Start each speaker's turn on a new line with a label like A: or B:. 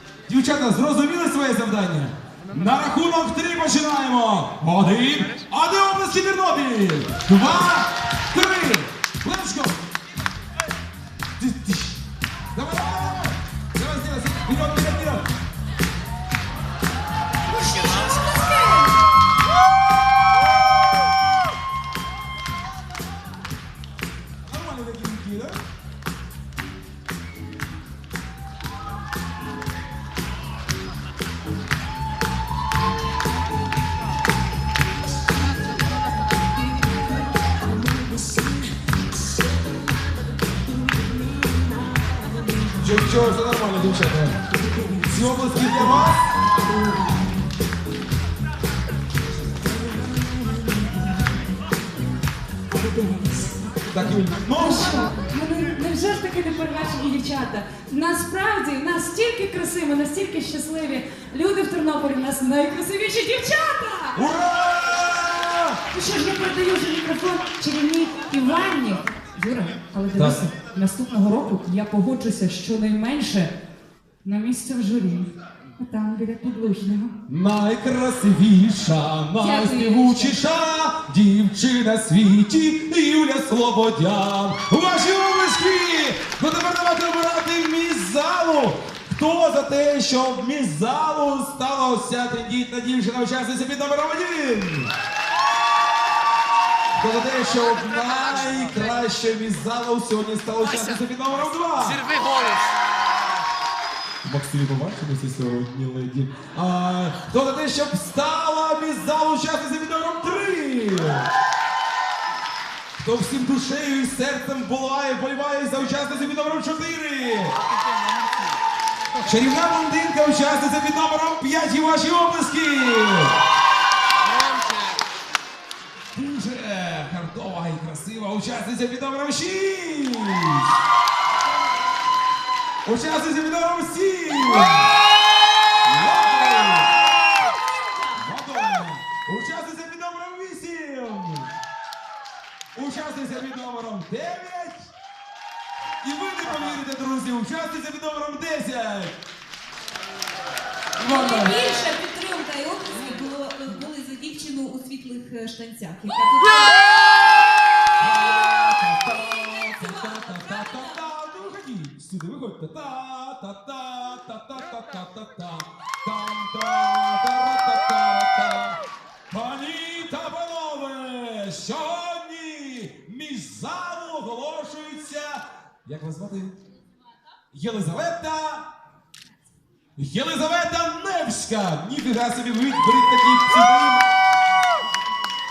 A: Дівчата, зрозуміли своє завдання? На рахунок три починаємо. Один. А де обласки Тернопіль? Два, три. Let's Давай. Давай, давай, давай. Давай, Чого, все нормально, дівчата. Ці обласки для вас. Так, Юль, ну,
B: Вони невже ж таки неперевершені дівчата? Насправді в нас красиві, настільки щасливі. Люди в Тернополі в нас найкрасивіші дівчата!
A: ура!
B: Ну що ж, я передаю вже мікрофон чарівній Іванні. Юра, але дивися, наступного року я погоджуся щонайменше на місце в журі. А там біля підлужного.
A: Найкрасивіша, найспівучіша дівчина світі Юля Слободян. Ваші облиски! Ну тепер давайте обирати міс залу. Хто за те, щоб в міс залу стала ось тендітна дівчина учасниця під номером один? Хто за те, щоб найкраща міс залу сьогодні стала учасниця під номером два?
C: Зірви голос.
A: Максимі побачимося сьогодні, леді. А, хто за те, щоб стала міс залу учасниця під номером три? Хто всім душею і серцем болає, вболіває за учасницю під номером 4? Чарівна блондинка, учасниця під номером 5 і ваші облиски! Учасниця під номером 6! Учасниця під номером 7! Мадонна! Учасниця під номером 8! Учасниця під номером 9! І ви не повірите, друзі, учасниця під номером 10! Іванна,
D: Найбільша підтримка і оплески було були за дівчину у світлих е, штанцях, яка тут
A: виходьте. Та-та-та-та-та-та-та-та. Там-та-та-та-та-та. Пані та панове, сьогодні між залу оголошується. Як вас звати? Єлизавета. Єлизавета Невська. Ніфіга собі ви беріть такий псевдонім.